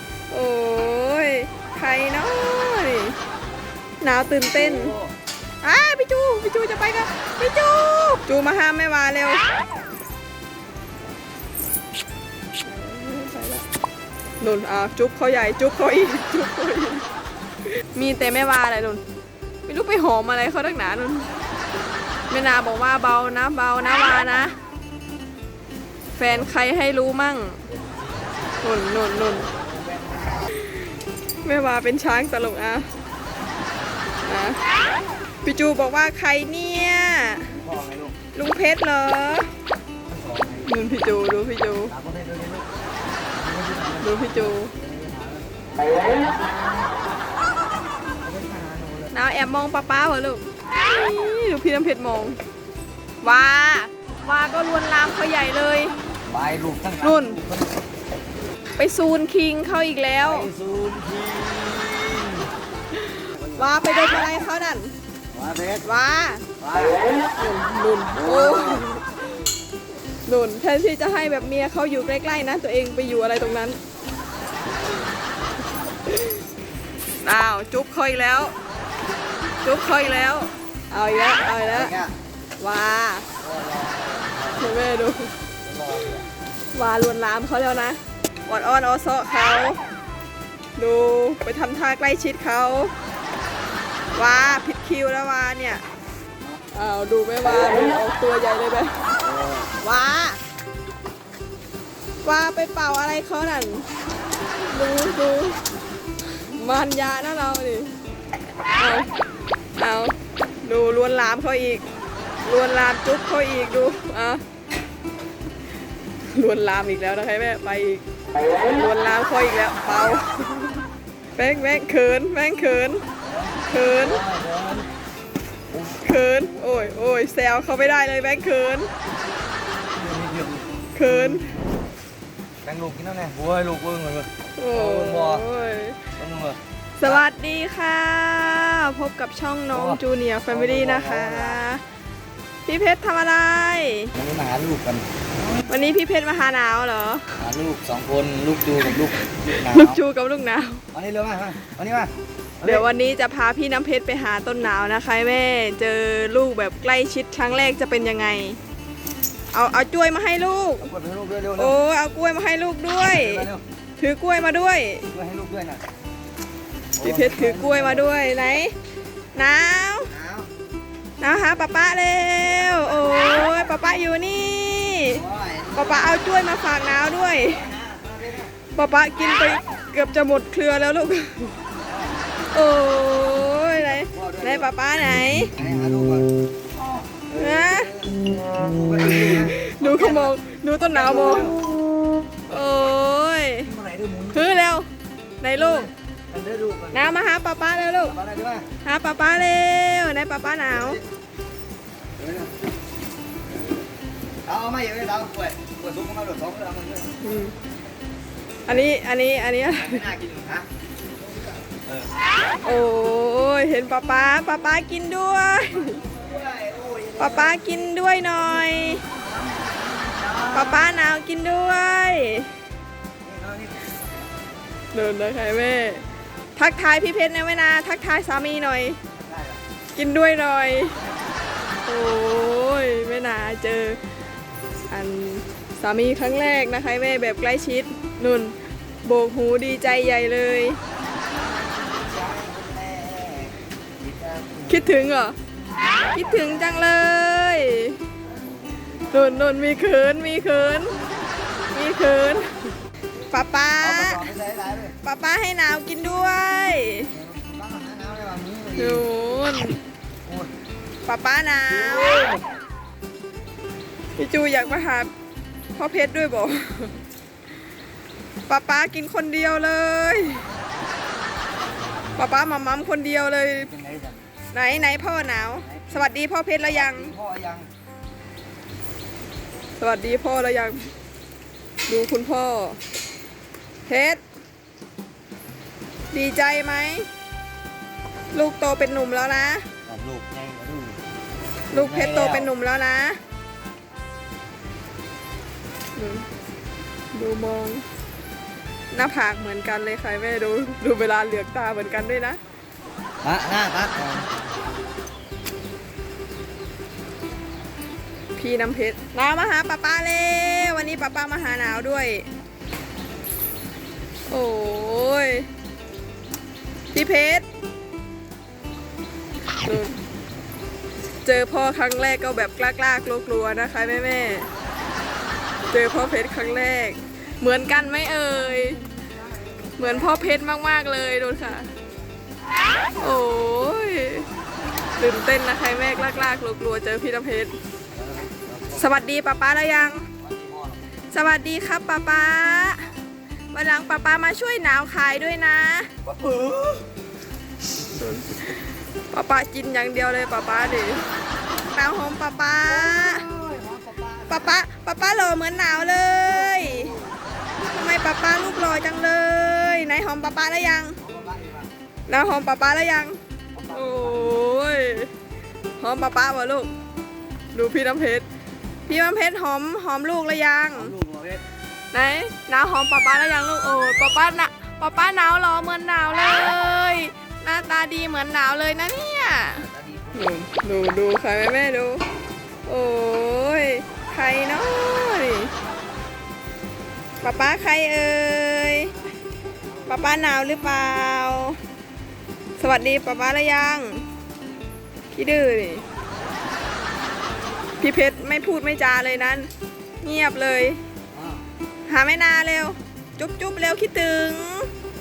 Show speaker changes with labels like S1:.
S1: โอ้ยใครเนาะนี่หนาวตื่นเต้นอ้าพี่จูพี่จูจะไปกันพี่จู จูมาห้ามแม่วาเร็วนุ่นอะจุ๊บเขาใหญ่จุ๊บเขาอีกจุ๊บเขาอีกมีแต่แม่วาอะไรนุ่นไม่รู้ไปหอมอะไรเขาตั้งหนานุ่นแม่นาบอกว่าเบานะเบานะวานะ แฟนใครให้รู้มั่ง นุ่นนุ่นนุ่นแม่วาเป็นช้างตลกอะอะพี่จูบอกว่าใครเนี่ย
S2: พ่อไงลูก
S1: ลุงเพชรเหรอนุ่นพี่จูดูพี่จู
S2: ตามพ่อเพชรด้วยลูก
S1: ดูพี่จูนาวแอบมองป้าป้าเหรอลูกนี่ดูพี่น้ำเพชรมองว้าวาก็ลวนลามเขาใหญ่เลย
S2: ไปลูกทั้ง
S1: นุ่น ไปซูนคิงเขาอีกแล้ว
S2: ไปซูนที
S1: ว้าไปโดนอะไรเขานั่น
S2: มาเพชร
S1: ว้า
S2: ไป
S1: นุ่นโอ้นุ่นแทนที่จะให้แบบเมียเขาอยู่ใกล้ๆนะ ตัวเองไปอยู่อะไรตรงนั้นอ้าวจุ๊บเขาอีกแล้ว จุ๊บเขาอีกแล้ว เอาอีกแล้วเอาอีกแล้ว
S2: เนี่ย
S1: ว้าดูแม่ดูวาลวนลามเขาแล้วนะ อดอ้อนออซอเขา ดูไปทำท่าใกล้ชิดเขาว้าผิดคิวแล้ววาเนี่ยอ้าวดูแม่วาดูออกตัวใหญ่เลยไปว้าว้าไปเป่าอะไรเขานั่นดูดูมันยานะเราดิเอาเอาดูลวนลามเขาอีกลวนลามจุ๊บเขาอีกดูอะลวนลามอีกแล้วนะคะแม่ไปอีก ลวนลามเขาอีกแล้วเปาแม่งแม่งเขินแม่งเขินเขินเขินโอ้ยโอ้ยแซวเขาไม่ได้เลยแม่งเขินเขิน
S2: แบ่งลูกกินแล้วไงโอ้ยลูกเบิ้งเลย
S1: โอ้ย
S2: เบิ้งเลย
S1: สวัสดีค่ะ พบกับช่องน้อง
S2: โอ้
S1: จูเนียร์แฟมิลี่นะคะ พี่เพชรทำอะไร
S2: วันนี้มาหาลูกกัน
S1: วันนี้พี่เพชรมาหาหนาวเหรอ
S2: หาลูกสองคนลูกจูกับลูกหนาว
S1: ลูกจูกับลูกหนาว
S2: วันนี้เร็วมามาวันนี้มา
S1: เดี๋ยววันนี้จะพาพี่น้ำเพชรไปหาต้นหนาวนะคะแม่เจอลูกแบบใกล้ชิดครั้งแรกจะเป็นยังไง เอาเอากล้วยมาให้ลูก
S2: กดให้ลูกด้วยเร็วเร็
S1: โอ้
S2: ว
S1: เอากล้วยมาให้ลูกด้วย
S2: เร็ว
S1: ถือกล้วยมาด้วย
S2: ด้วยให้ลูกด้วยนะ
S1: พี่เพชรถือกล้วยมาด้วยไหนหนาว
S2: หนาว
S1: หนาวหาป๊าป๊าเร็วโอ้ยป๊าป๊าอยู่นี่
S2: โอ้ย
S1: ป๊าป๊าเอากล้วยมาฝากหนาวด้วยป๊าป๊ากินไปเกือบจะหมดเครือแล้วลูก โอ้ยไหนไหนป๊าป๊าไหน
S2: ไหนหาลูกก่อน
S1: นะดูเขามองดูต้นหนาวมอง โอ้ย
S2: เมื่อ
S1: คือเร็วไหนลูก
S2: น้า
S1: มาหาป๊าป๊าเร็วลูกหาป๊าป๊าเร็วไหนป๊าป๊าหนาว
S2: เอาเอาไม่เยอะเราปว ดปวดซุ้มเข้ามาโดดท้องเรามันด้วย
S1: อืมอันนี้อันนี้อันนี้
S2: ไม่น่ากินฮะเออ
S1: โอ้ยเห็นป๊าป๊าป๊าป๊ากินด้วยป๊าป๊ากินด้วยหน่อยป๊าป๊าหนาวกินด้วยเดินนะใครแม่ทักทายพี่เพชรนะแม่นาทักทายสามีหน่อยกินด้วยหน่อย โอ้ยแม่นาเจอ อัน สามีครั้งแรกนะคะแม่แบบใกล้ชิดนุ่น โบกหูดีใจใหญ่เลย คิดถึงเหรอ คิดถึงจังเลยนุ่นนุ่นมีเขินมีเขินมีเขินป้าป้า
S2: ป้า
S1: ป้าให้หนาวกินด้วย
S2: นุ่
S1: นป้าป้าหนาวพี่จูอยากมาหา พ่อเพชรด้วยบอกป้าป้ากินคนเดียวเลยป้าป้ามามัมคนเดียวเลย
S2: เป็นไงกัน
S1: ไหนไหนพ่อหนาว สวัสดีพ่อเพชรแล้วยัง
S2: พ่อยัง
S1: สวัสดีพ่อแล้วยัง ดูคุณพ่อ เพชรดีใจไหม ลูกโตเป็นหนุ่มแล้วนะ
S2: กับลูกไงมาดู
S1: ลูกเพชรโตเป็นหนุ่มแล้วนะ ดูดูมอง หน้าผากเหมือนกันเลยค่ะแม่ดูดูเวลาเหลือกตาเหมือนกันด้วยนะ
S2: ปะหน้าปะก่อน
S1: พี่น้ำเพชรหนาวมาหาป้าป้าเลยวันนี้ป้าป้ามาหาหนาวด้วย โอ้ยพี่เพชรดูเจอพ่อครั้งแรกก็แบบกล้าๆกลัวๆนะคะแม่แม่ๆ เจอพ่อเพชรครั้งแรก เหมือนกันไหมเอ่ย เหมือนพ่อเพชรมากๆเลยดูค่ะ โอ้ยตื่นเต้นนะใคะแม่กล้าๆกลัวๆเจอพี่น้ำเพชร สวัสดีป้าป้าแล้วยัง สวัสดีครับป้าป้าวันหลังป้าป้ามาช่วยหนาวขายด้วยนะ
S2: ปะปื้อ
S1: ป้าป้ากินอย่างเดียวเลยป้าป้าดิหนาวหอมป้าป้า ป้าป้าป้าป้าหล่อเหมือนหนาวเลยทำไมป้าป้ารูปหล่อจังเลยไหนหอมป้าป้าแล้วยังหนาวหอมป้าป้าแล้วยัง โอ้ยหอมป้าป้าวะลูก ดูพี่น้ำเพชร พี่น้ำเพชรหอมหอมลูกแล้วยัง
S2: ลูกหัวเพชร
S1: ไหนหนาวหอมป้าป้าแล้วยังลูกโอ้ยป้าป้าหนะป้าป้าหนาวเหรอเหมือนหนาวเลย หน้าตาดีเหมือนหนาวเลยนะเนี่ย ดูดูดูใครแม่แม่ดู โอ้ ป้าป้าใครเอ่ยป้าป้าหนาวหรือเปล่า สวัสดีป้าป้าแล้วยัง พี่ดื้อนี่พี่เพชรไม่พูดไม่จาเลยนั้น เงียบเลย หาไม่นาเร็ว จุ๊บจุ๊บเร็วคิดถึง